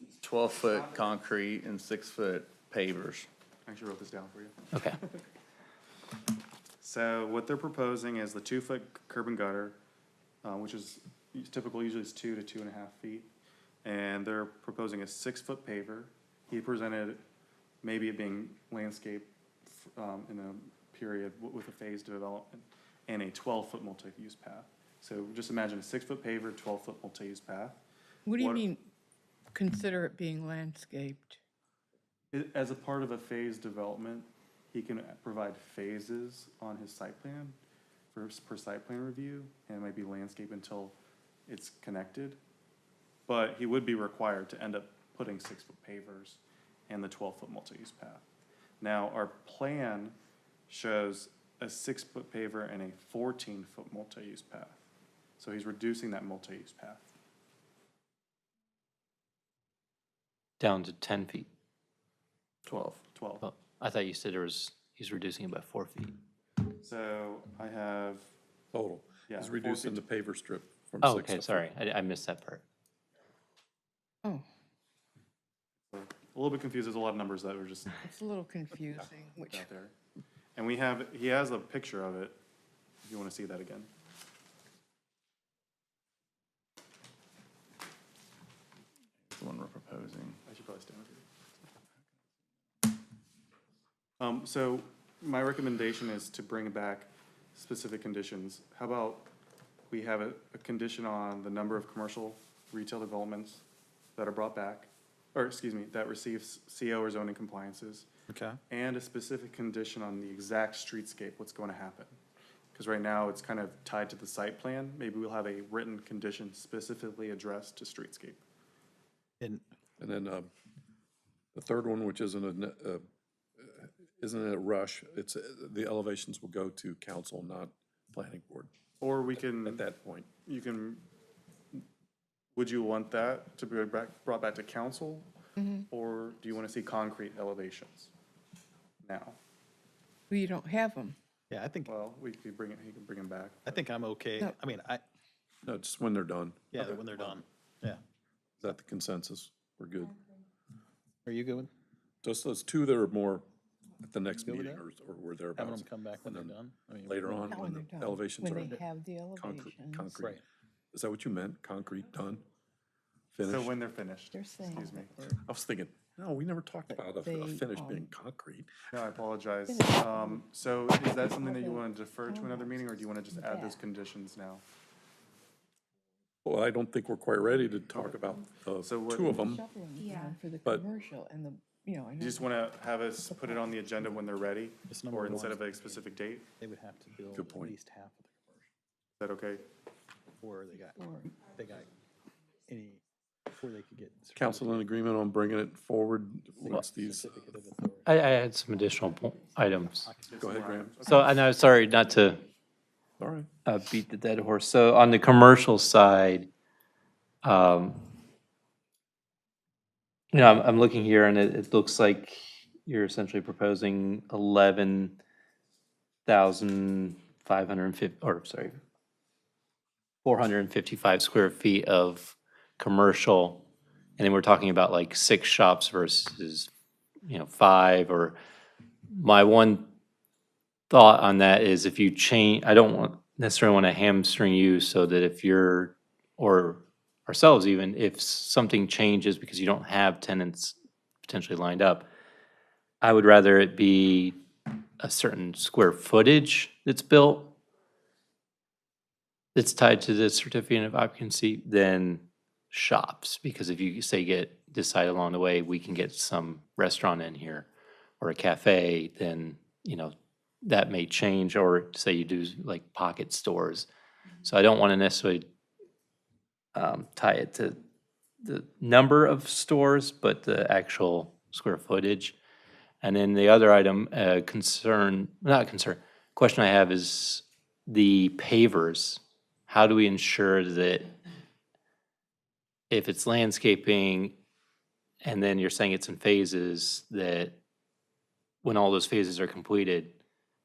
Twelve-foot concrete and six-foot pavers. I actually wrote this down for you. Okay. So what they're proposing is the two-foot curb and gutter, uh, which is typical, usually is two to two and a half feet. And they're proposing a six-foot paver. He presented maybe it being landscaped um, in a period w- with a phased development and a twelve-foot multi-use path. So just imagine a six-foot paver, twelve-foot multi-use path. What do you What- mean, consider it being landscaped? I- As a part of a phased development, he can provide phases on his site plan for, for site plan review, and it might be landscape until it's connected. But he would be required to end up putting six-foot pavers and the twelve-foot multi-use path. Now, our plan shows a six-foot paver and a fourteen-foot multi-use path. So he's reducing that multi-use path. Down to ten feet. Twelve. Twelve. Well, I thought you said there was, he's reducing it by four feet. So I have, Total. Yeah, It's four reducing the feet. paver strip from six. Oh, okay, to sorry. I, I missed that part. Oh, a little bit confused, there's a lot of numbers that were just it's a little confusing, which, out there. And we have, he has a picture of it, if you want to see that again. That's The one we're proposing. I should probably stand with you. Um, so my recommendation is to bring back specific conditions. How about we have a, a condition on the number of commercial retail developments that are brought back, or excuse me, that receives CO or zoning compliances? Okay. and a specific condition on the exact streetscape, what's going to happen. Because right now, it's kind of tied to the site plan. Maybe we'll have a written condition specifically addressed to streetscape. And And then um, the third one, which isn't a, ne- uh, isn't a rush, it's, uh, the elevations will go to council, not planning board Or we at can, that point. you can, would you want that to be brought brought back to council? Mm-hmm. Or do you want to see concrete elevations now? we don't have them. yeah, I think, Well, we could bring it, he can bring them back. I think I'm okay. No. I mean, I, No, just when they're done. yeah, when they're done. Yeah. Is that the consensus? We're good. Are you good with Just those two that are more at the next meeting or, or were having thereabouts. them come back when they're done? I mean, Later on, Not when they're the done, elevations are When they have the concrete, elevations. concrete. Right. Is that what you meant? Concrete, done? So Finished? when they're finished, They're saying excuse me. I was thinking, no, we never talked about a- a they finish are- being concrete. No, I apologize. Um, so is that something that you want to defer to another meeting, or do you want to just add those conditions now? Well, I don't think we're quite ready to talk about the So what- two of them. Shoveling ground for the But- commercial and the, you know, I You know just want to have us put it on the agenda when they're ready, It's number or one. instead of a specific date? They would have to build Good at point. least half of the Is that okay? commercial before they got, Or- they got any, before they could get. certificate- Council in agreement on bringing it forward once these, Certificate of authority. I, I had some additional po- items. uh, go ahead, Graham. So, and I'm sorry not to All right. uh, beat the dead horse. So on the commercial side, um, you know, I'm, I'm looking here and it, it looks like you're essentially proposing eleven thousand five hundred and fifty, or sorry, four hundred and fifty-five square feet of commercial. And then we're talking about like six shops versus, you know, five or my one thought on that is if you change, I don't want, necessarily want to hamstring you so that if you're, or ourselves even, if something changes because you don't have tenants potentially lined up, I would rather it be a certain square footage that's built that's tied to the certificate of occupancy than shops, because if you say get, decide along the way, we can get some restaurant in here or a cafe, then, you know, that may change, or say you do like pocket stores. So I don't want to necessarily um, tie it to the number of stores, but the actual square footage. And then the other item, uh, concern, not concern, question I have is the pavers. How do we ensure that if it's landscaping and then you're saying it's in phases, that when all those phases are completed,